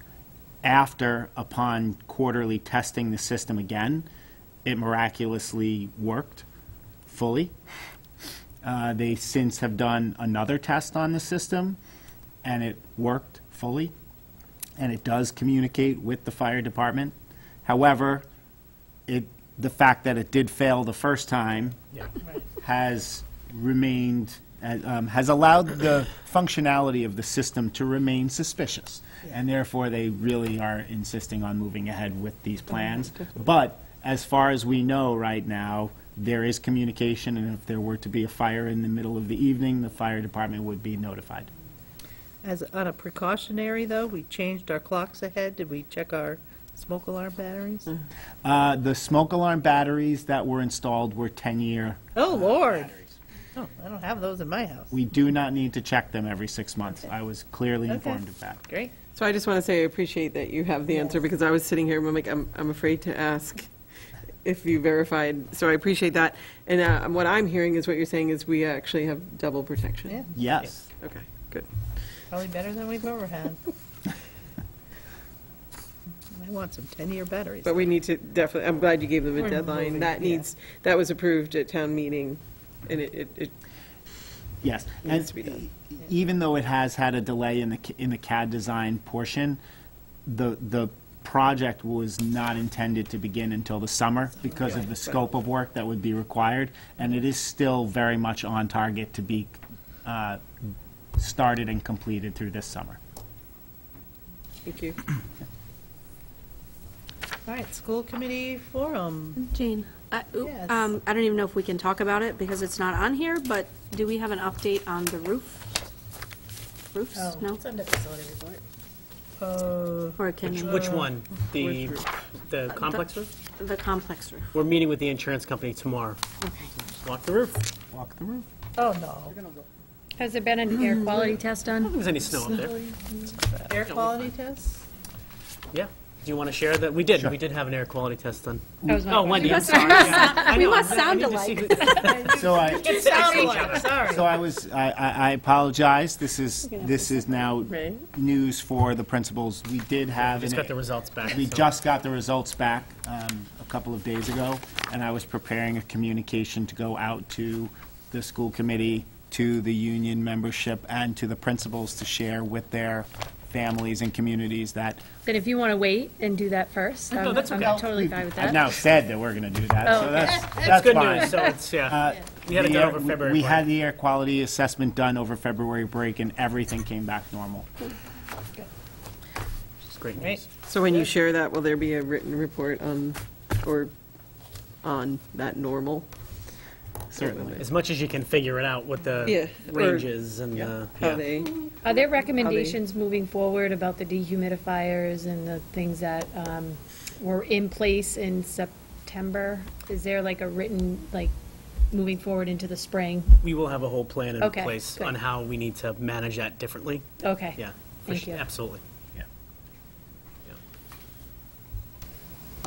After, upon quarterly testing the system again, it miraculously worked fully. Uh, They since have done another test on the system, and it worked fully and it does communicate with the fire department. However, it, the fact that it did fail the first time has remained, uh, um, has allowed the functionality of the system to remain suspicious. And therefore, they really are insisting on moving ahead with these plans. But as far as we know right now, there is communication, and if there were to be a fire in the middle of the evening, the fire department would be notified. As, on a precautionary, though, we changed our clocks ahead. Did we check our smoke alarm batteries? Uh, The smoke alarm batteries that were installed were 10-year. Oh, Lord. Oh, I don't have those in my house. We do not need to check them every six months. I was clearly Okay. informed of that. Great. So I just want to say I appreciate that you have the answer, because I was sitting here, and I'm like, I'm, I'm afraid to ask if you verified, so I appreciate that. And uh, what I'm hearing is what you're saying is we actually have double protection. Yeah, Yes. Okay, good. probably better than we've ever had. I want some 10-year batteries. But we need to definitely, I'm glad you gave them a We're deadline. moving, That yeah. needs, that was approved at town meeting, and it, it- it, Yes. Needs And to be done. e- Even though it has had a delay in the, c- in the CAD design portion, the, the project was not intended to begin until the summer because of the scope of work that would be required, and it is still very much on target to be uh, started and completed through this summer. thank you. All right, school committee forum. Jane, I oop, Yes. um, I don't even know if we can talk about it because it's not on here, but do we have an update on the roof? Roofs? Oh, No? It's under facility report. Uh, Or can Which- we? Which one? The, the complex roof? The complex roof. We're meeting with the insurance company tomorrow. Okay. Walk the roof. I don't Walk the roof. Oh, no. Has there been an air quality test done? think there's any snow up there. Air quality tests? Yeah. Do you want to share that? We did, we did have an air quality test done. That was my Oh, question. Wendy, I'm sorry. I We know, must I- I need sound to see alike. who- So I, Sorry. So I was, I, I I apologize, this is, this is now news for the principals. We did have. Just an- e- got the results back. We so- just got the results back um, a couple of days ago, and I was preparing a communication to go out to the school committee, to the union membership, and to the principals to share with their families and communities that. Then if you want to wait and do that first, I'm that's I'm okay. totally fine with I've that. Oh. now said that we're going to do that, so okay. that's, That's that's good fine. news, so it's, yeah. We had it The done air- over we- February. We break. had the air quality assessment done over February break, and everything came back normal. It's great Great. news. So when you share that, will there be a written report on, or on that normal? Certainly. As much as you can figure it out, what the Yeah, or- ranges and the. How they, Are there recommendations moving forward about the dehumidifiers and the things that um, were in place in September? Is there like a written, like, moving forward into the spring? We will have a whole plan in Okay, place good. on how we need to manage that differently. Okay. Yeah. for Thank su- you. Absolutely.